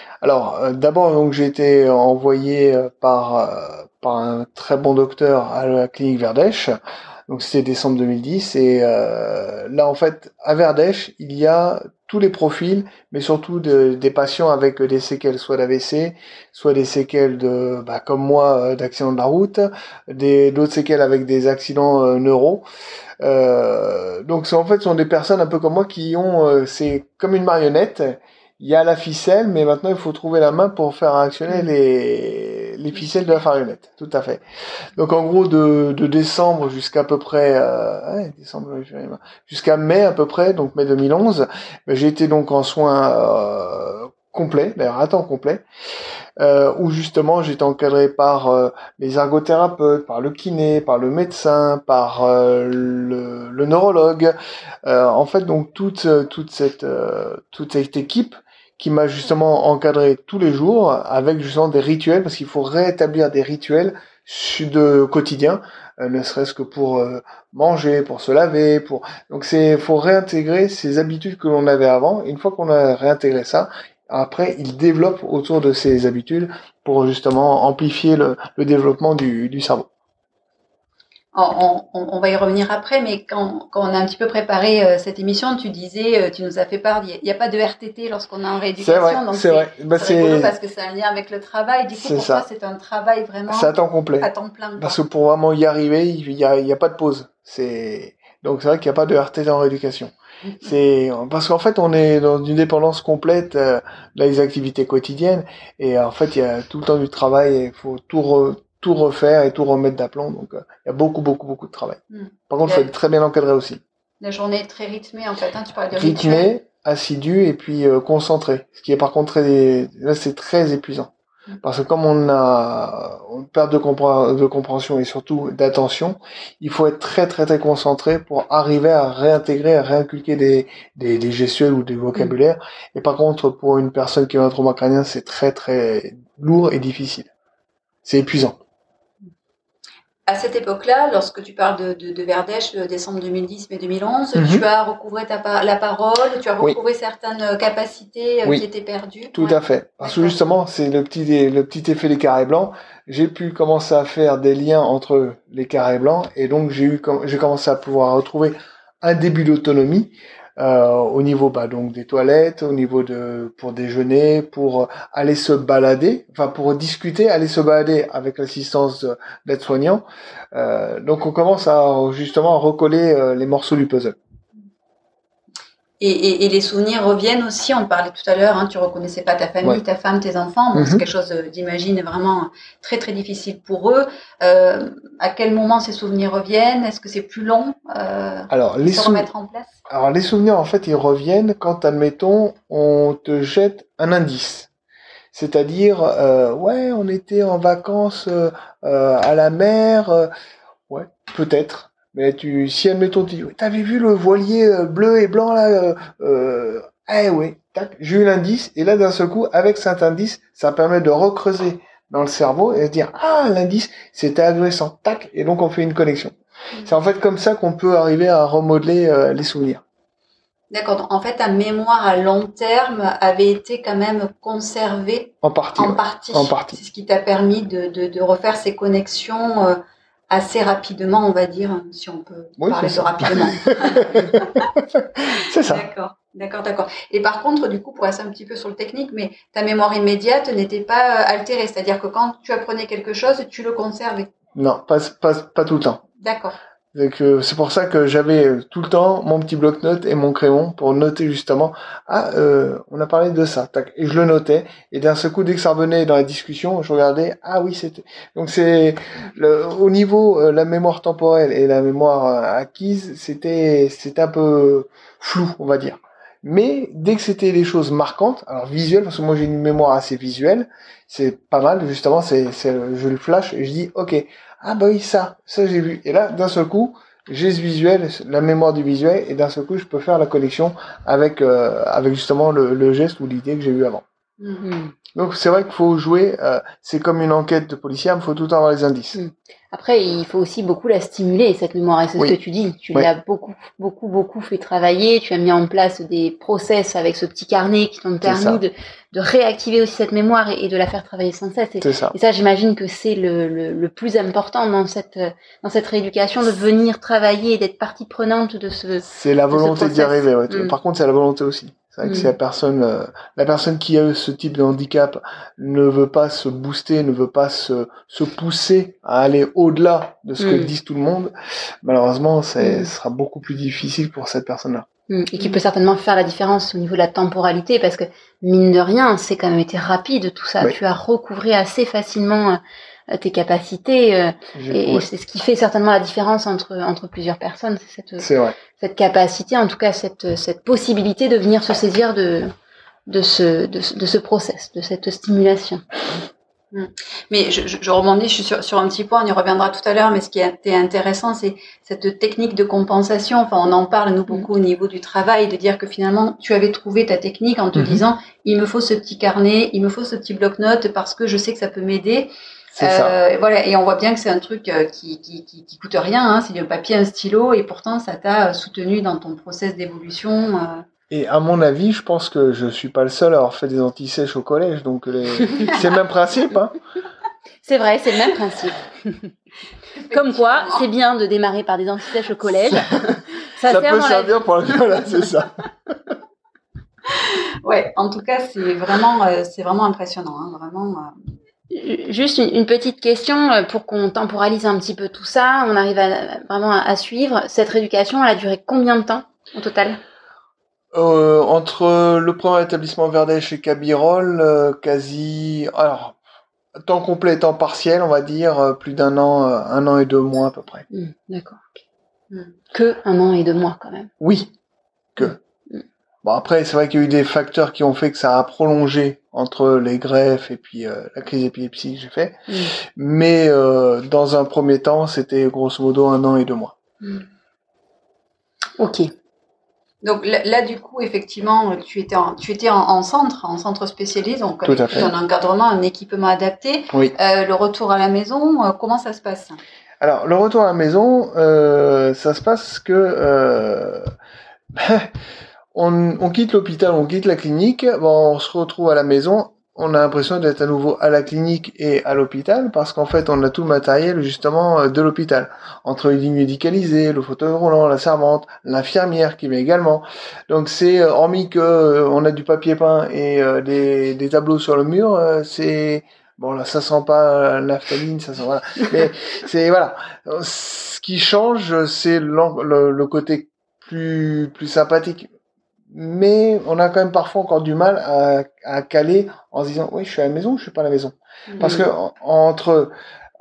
Alors, euh, d'abord, donc j'ai été envoyé euh, par euh, par un très bon docteur à la clinique Verdèche. Donc c'était décembre 2010 et euh, là en fait à Verdèche il y a tous les profils, mais surtout de- des patients avec des séquelles soit d'AVC, soit des séquelles de bah, comme moi euh, d'accident de la route, des d'autres séquelles avec des accidents euh, neuro. Euh, donc en fait ce sont des personnes un peu comme moi qui ont euh, c'est comme une marionnette il y a la ficelle, mais maintenant il faut trouver la main pour faire actionner Mm. les, les ficelles de la marionnette. Tout à fait. Donc en gros de, de décembre jusqu'à peu près euh, ouais, décembre jusqu'à mai à peu près, donc mai 2011, ben, j'ai été donc en soins euh, complet, d'ailleurs à temps complet, euh, où justement j'étais encadré par euh, les ergothérapeutes, par le kiné, par le médecin, par euh, le, le, neurologue. en fait, donc toute toute cette toute cette équipe qui m'a justement encadré tous les jours avec justement des rituels parce qu'il faut rétablir des rituels de quotidien, ne serait-ce que pour manger, pour se laver, pour donc c'est faut réintégrer ces habitudes que l'on avait avant. Une fois qu'on a réintégré ça, après, il développe autour de ses habitudes pour justement amplifier le, développement du cerveau. On, on, va y revenir après, mais quand, quand, on a un petit peu préparé euh, cette émission, tu disais, euh, tu nous as fait part, il n'y a, pas de RTT lorsqu'on est en rééducation, c'est vrai. Bah, c'est parce que c'est un lien avec le travail. Du coup, pour toi, c'est un travail vraiment à temps complet, à temps plein. Parce que pour vraiment y arriver, il n'y a, a, pas de pause. C'est donc c'est vrai qu'il n'y a pas de RTT en rééducation. C'est parce qu'en fait on est dans une dépendance complète euh, des activités quotidiennes et en fait il y a tout le temps du travail il faut tout tout refaire et tout remettre d'aplomb donc euh, il y a beaucoup beaucoup beaucoup de travail. Hmm. Par contre il faut être très bien encadré aussi. La journée est très rythmée en fait, hein, tu parles de rythmée, assidu et puis euh, concentré. Ce qui est par contre très là c'est très épuisant. Parce que comme on a une perte de, de compréhension et surtout d'attention, il faut être très très très concentré pour arriver à réintégrer, à réinculquer des, des, des gestuels ou des vocabulaires. Et par contre, pour une personne qui a un trauma crânien, c'est très très lourd et difficile. C'est épuisant à cette époque-là, lorsque tu parles de, de, de Verdèche, décembre 2010 mais 2011, mhm. tu as recouvré ta, la parole, tu as recouvré certaines euh, capacités euh, qui étaient perdues. Tout à fait. Parce que justement, c'est le petit, le petit effet des carrés blancs. J'ai pu commencer à faire des liens entre les carrés blancs et donc j'ai eu, j'ai commencé à pouvoir retrouver un début d'autonomie euh, au niveau bah, donc des toilettes, au niveau de pour déjeuner, pour aller se balader, enfin pour discuter, aller se balader avec l'assistance d'aide-soignant. Euh, donc on commence à justement à recoller euh, les morceaux du puzzle. Et, et, et, les souvenirs reviennent aussi. On parlait tout à l'heure, hein, tu reconnaissais pas ta famille, ta femme, tes enfants. C'est mhm. quelque chose d'imagine vraiment très très difficile pour eux. Euh, à quel moment ces souvenirs reviennent? Est-ce que c'est plus long euh, Alors les se remettre en place? Alors les souvenirs en fait ils reviennent quand admettons on te jette un indice. C'est-à-dire euh, ouais on était en vacances euh, à la mer. Ouais peut-être mais tu, si admettons, tu t'avais vu le voilier euh, bleu et blanc là, euh, euh eh oui, tac, j'ai eu l'indice, et là d'un seul coup, avec cet indice, ça permet de recreuser dans le cerveau et de dire ah l'indice c'était agressant, tac, et donc on fait une connexion. Mm. C'est en fait comme ça qu'on peut arriver à remodeler euh, les souvenirs. D'accord. En fait, ta mémoire à long terme avait été quand même conservée. En partie. En partie. En partie. C'est ce qui t'a permis de, de, de, refaire ces connexions euh, assez rapidement, on va dire, si on peut parler de rapidement. c'est ça. D'accord, d'accord, d'accord. Et par contre, du coup, pour rester un petit peu sur le technique, mais ta mémoire immédiate n'était pas euh, altérée, c'est-à-dire que quand tu apprenais quelque chose, tu le conservais? Non, pas, pas, pas tout le temps. D'accord. C'est pour ça que j'avais euh, tout le temps mon petit bloc-notes et mon crayon pour noter justement ah euh, on a parlé de ça tac. Et je le notais. Et d'un seul coup dès que ça revenait dans la discussion je regardais ah oui c'était donc c'est au niveau euh, la mémoire temporelle et la mémoire euh, acquise c'était c'était un peu flou on va dire. Mais dès que c'était des choses marquantes alors visuelles parce que moi j'ai une mémoire assez visuelle c'est pas mal justement c'est je le flash et je dis ok ah bah oui ça, ça j'ai vu. Et là, d'un seul coup, j'ai ce visuel, la mémoire du visuel, et d'un seul coup, je peux faire la connexion avec euh, avec justement le, geste ou l'idée que j'ai eu avant. Mm-hmm. Donc c'est vrai qu'il faut jouer, euh, c'est comme une enquête de policier, il faut tout le temps avoir les indices. Mm. Après, il faut aussi beaucoup la stimuler, cette mémoire, et c'est ce que tu dis. Tu l'as beaucoup, beaucoup, beaucoup fait travailler, tu as mis en place des process avec ce petit carnet qui t'ont permis de, de réactiver aussi cette mémoire et, de la faire travailler sans cesse. Et ça, et ça j'imagine que c'est le, le, le, plus important dans cette, dans cette rééducation, de venir travailler et d'être partie prenante de ce C'est la volonté d'y arriver, ouais. Mm. Par contre, c'est la volonté aussi. C'est vrai que si la mm. personne, euh, la personne qui a ce type de handicap ne veut pas se booster, ne veut pas se, se pousser à aller au-delà de ce que mm. dit tout le monde, malheureusement, mm. sera beaucoup plus difficile pour cette personne-là. Et qui peut certainement faire la différence au niveau de la temporalité, parce que mine de rien, c'est quand même été rapide tout ça. Tu as recouvré assez facilement euh, tes capacités euh, et, c'est ce qui fait certainement la différence entre entre plusieurs personnes c'est cette cette capacité en tout cas cette cette possibilité de venir se saisir de de ce, de, ce- de ce process, de cette stimulation. Mais je, je, je rebondis, je suis sur, sur un petit point, on y reviendra tout à l'heure, mais ce qui a été intéressant, c'est cette technique de compensation. Enfin, on en parle, nous, beaucoup au niveau du travail, de dire que finalement, tu avais trouvé ta technique en te Mhm. disant, il me faut ce petit carnet, il me faut ce petit bloc-notes parce que je sais que ça peut m'aider. Ça. Euh, et voilà, et on voit bien que c'est un truc euh, qui, qui, qui, qui coûte rien, hein, c'est du papier, un stylo, et pourtant ça t'a euh, soutenu dans ton process d'évolution. euh. Et à mon avis, je pense que je suis pas le seul à avoir fait des antisèches au collège, donc les- c'est le même principe. Hein. C'est vrai, c'est le même principe. Comme quoi, c'est bien de démarrer par des antisèches au collège. Ça, Ça sert peut dans la servir pour la voilà, c'est ça. Ouais, en tout cas, c'est vraiment, euh, c'est vraiment impressionnant, hein, vraiment. euh. Juste une, une petite question euh, pour qu'on temporalise un petit peu tout ça. On arrive à, vraiment à, à suivre. Cette rééducation, elle a duré combien de temps au total? Euh, entre le premier établissement Verdèche et Cabirol, euh, quasi, alors, temps complet et temps partiel, on va dire, plus d'un an, un an et deux mois à peu près. Hmm, D'accord. Hmm. Que un an et deux mois quand même. Oui, que. Mm. Bon, après, c'est vrai qu'il y a eu des facteurs qui ont fait que ça a prolongé entre les greffes et puis euh, la crise d'épilepsie que j'ai fait. Hmm. Mais euh, dans un premier temps, c'était grosso modo un an et deux mois. Ok. Donc là, là, du coup, effectivement, tu étais en, tu étais en, en centre, en centre spécialisé, donc Tout à fait. un encadrement, un équipement adapté. Oui. Euh, le retour à la maison, comment ça se passe? Alors, le retour à la maison, ça se passe que euh, on, on quitte l'hôpital, on quitte la clinique, bon, on se retrouve à la maison, on a l'impression d'être à nouveau à la clinique et à l'hôpital parce qu'en fait, on a tout le matériel justement euh, de l'hôpital, entre les lignes médicalisées, le fauteuil roulant, la servante, l'infirmière qui vient également. Donc c'est euh, hormis que euh, on a du papier peint et euh, des, des tableaux sur le mur, euh, c'est bon là ça sent pas la naphtaline, ça sent voilà. Mais c'est voilà. Ce qui change, c'est le, le côté plus plus sympathique. Mais on a quand même parfois encore du mal à, à caler en se disant oui je suis à la maison ou je suis pas à la maison? Parce que en- entre